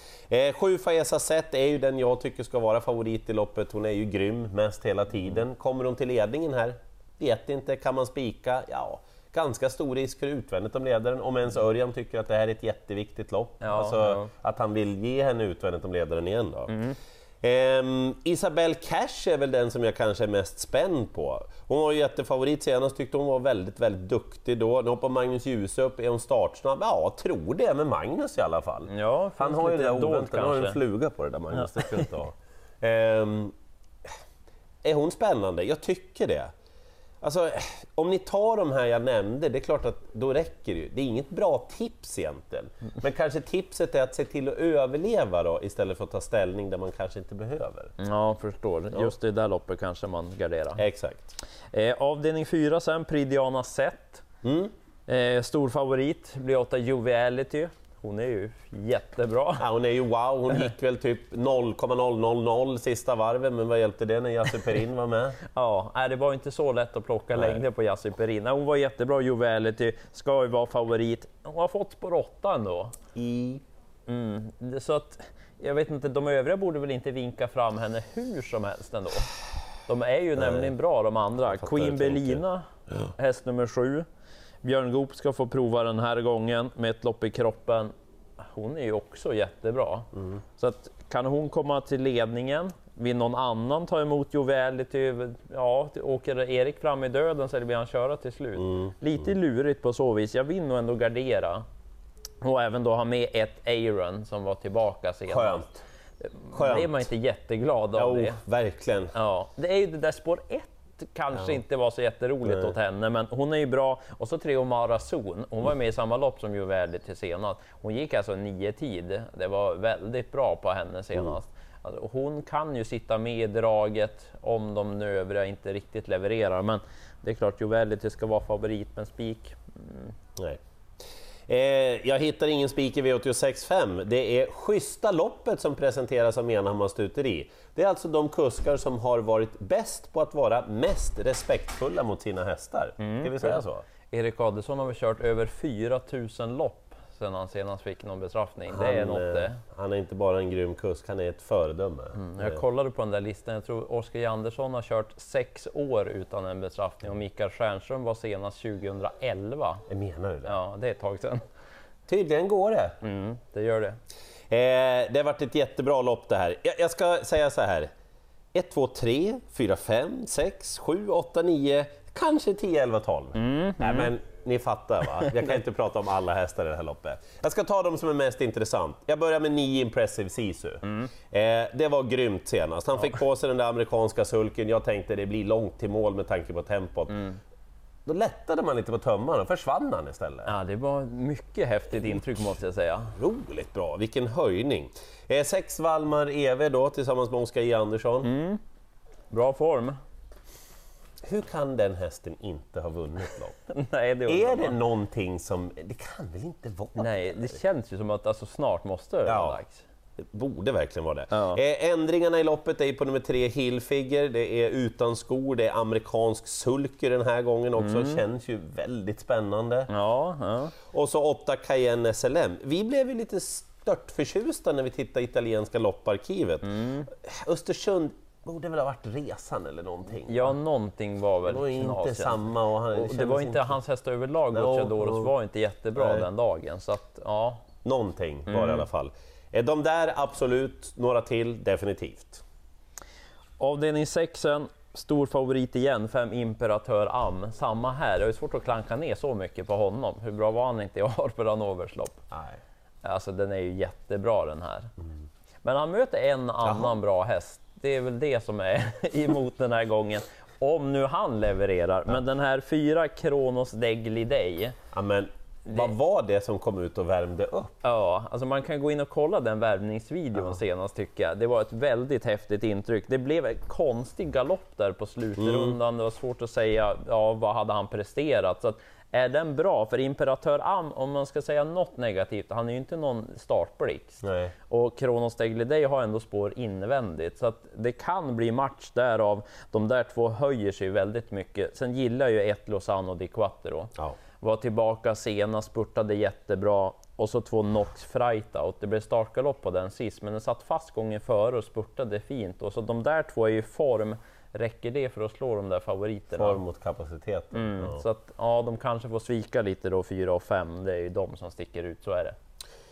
Eh, sju Faiza Zet är ju den jag tycker ska vara favorit i loppet. Hon är ju grym mest hela tiden. Kommer hon till ledningen här? Vet inte. Kan man spika? Ja, ganska stor risk för utvändigt om ledaren. Om ens Örjan tycker att det här är ett jätteviktigt lopp. Ja, alltså ja. att han vill ge henne utvändigt om ledaren igen då. Ehm, Isabelle Cash är väl den som jag kanske är mest spänd på. Hon var ju jättefavorit senast, tyckte hon var väldigt, väldigt duktig då. Nu hoppar Magnus Djuse upp, är hon startsnabb? Ja, jag tror det med Magnus i alla fall. Ja, Han har ju det där dolt oväntade, han har en fluga på det där Magnus, det ska inte ha. Ehm, är hon spännande? Jag tycker det. Alltså, om ni tar de här jag nämnde, det är klart att då räcker det ju. Det är inget bra tips egentligen. Men kanske tipset är att se till att överleva då, istället för att ta ställning där man kanske inte behöver. Ja, förstår. Just det där loppet kanske man garderar. Exakt. Eh, avdelning 4 sen, Pridiana Set. Mm. Eh, stor favorit blir 8 Joviality. Hon är ju jättebra. Ja, hon är ju wow, hon gick väl typ 0,000 sista varvet, men vad hjälpte det när Jassi Perin var med? Ja, nej, det var inte så lätt att plocka Nej. längder på Jassi Perin. Nej, Hon var jättebra, Joviality, ska ju vara favorit. Hon har fått spår 8 ändå. I... Mm. Så att, jag vet inte, de övriga borde väl inte vinka fram henne hur som helst ändå. De är ju nämligen bra de andra. Queen. Belina, häst nummer sju. Björn Goop ska få prova den här gången med ett lopp i kroppen. Hon är ju också jättebra. Mm. Så att, kan hon komma till ledningen, vill någon annan ta emot Joviality, ja, åker Erik fram i döden så vill han köra till slut. Mm. Lite lurigt på så vis. Jag vill nog ändå gardera. Och även då ha med ett Aaron som var tillbaka senast. Skönt. Blir man Skönt. inte jätteglad av Jo, det? verkligen. Ja, det är ju det där spår 1 kanske inte var så jätteroligt Nej. åt henne, men hon är ju bra. Och så tre Omara Zon. Hon var med i samma lopp som Juvelli till senast. Hon gick alltså nio tid. Det var väldigt bra på henne senast. Alltså, hon kan ju sitta med i draget om de nu övriga inte riktigt levererar, men det är klart Juvelli ska vara favorit, men spik. Nej. Eh, jag hittar ingen spik i V86.5. Det är Schyssta loppet som presenteras av Menhammar Stuteri. Det är alltså de kuskar som har varit bäst på att vara mest respektfulla mot sina hästar. Ska vi säga så? Erik Adelsson har väl kört över 4000 lopp sedan han senast fick någon bestraffning. Det är Han, något eh, det. han är inte bara en grym kusk, han är ett föredöme. Jag Eh, kollade på den där listan, jag tror Oskar J. Andersson har kört sex år utan en bestraffning och Mikael Stjernström var senast 2011. jag menar du det? Ja, det är ett tag sedan. Tydligen går det. Mm, det gör det. Eh, det har varit ett jättebra lopp det här. Jag, jag ska säga så här. 1, 2, 3, 4, 5, 6, 7, 8, 9, kanske 10, 11, 12. Nej, men ni fattar va? Jag kan inte prata om alla hästar i det här loppet. Jag ska ta dem som är mest intressant. Jag börjar med 9 Impressive Sisu. Eh, det var grymt senast. Han fick på sig den där amerikanska sulken. Jag tänkte det blir långt till mål med tanke på tempot. Då lättade man lite på tömmarna och försvann han istället. Ja, det var mycket häftigt intryck måste jag säga. Otroligt bra, vilken höjning! Eh, sex Valmar Eve då tillsammans med Oskar J Andersson. Bra form. Hur kan den hästen inte ha vunnit lopp? Nej, det Är det man. någonting som... Det kan väl inte vara Nej, det känns ju som att alltså, snart måste det Ja. vara dags. Det borde verkligen vara det. Ja. Eh, ändringarna i loppet är på nummer tre Hillfigure, det är utan skor, det är amerikansk sulky den här gången också, Mm. känns ju väldigt spännande. Ja, ja. Och så åtta Cayenne SLM. Vi blev ju lite stört förtjusta när vi tittade italienska lopparkivet. Mm. Östersund borde väl ha varit resan eller någonting? ja någonting var väl Det var inte knasigt. samma och han Och det var inte hans hästar överlag, No, Gocciadoros no. var inte jättebra Nej. den dagen. Så att, ja, Någonting var det Mm. i alla fall. De där absolut, några till definitivt. Avdelning 6, stor favorit igen, fem Imperatör Am. Samma här, det är svårt att klanka ner så mycket på honom. Hur bra var han inte i Arper lopp? Nej. Alltså den är ju jättebra den här. Men han möter en annan bra häst. Det är väl det som är emot den här gången. Om nu han levererar. Men den här fyra Kronos Degli Day. Ja, men vad var det som kom ut och värmde upp? Ja, alltså man kan gå in och kolla den värvningsvideon senast tycker jag. Det var ett väldigt häftigt intryck. Det blev en konstig galopp där på slutrundan. Det var svårt att säga, ja, vad hade han presterat? Så att, är den bra? För Imperatör Am, om man ska säga något negativt, han är ju inte någon startblixt. Nej. Och Kronos Deglidey har ändå spår invändigt, så att det kan bli match därav. De där två höjer sig väldigt mycket. Sen gillar ju ett Lozano di Quattro. Ja. Var tillbaka senast, spurtade jättebra. Och så två Nox Freitaut. Det blev startgalopp på den sist, men den satt fast gången före och spurtade fint. Och så de där två är i form. Räcker det för att slå de där favoriterna? Form mot kapaciteten. Mm, Ja. Så att ja, de kanske får svika lite då, 4 och 5. Det är ju de som sticker ut, så är det.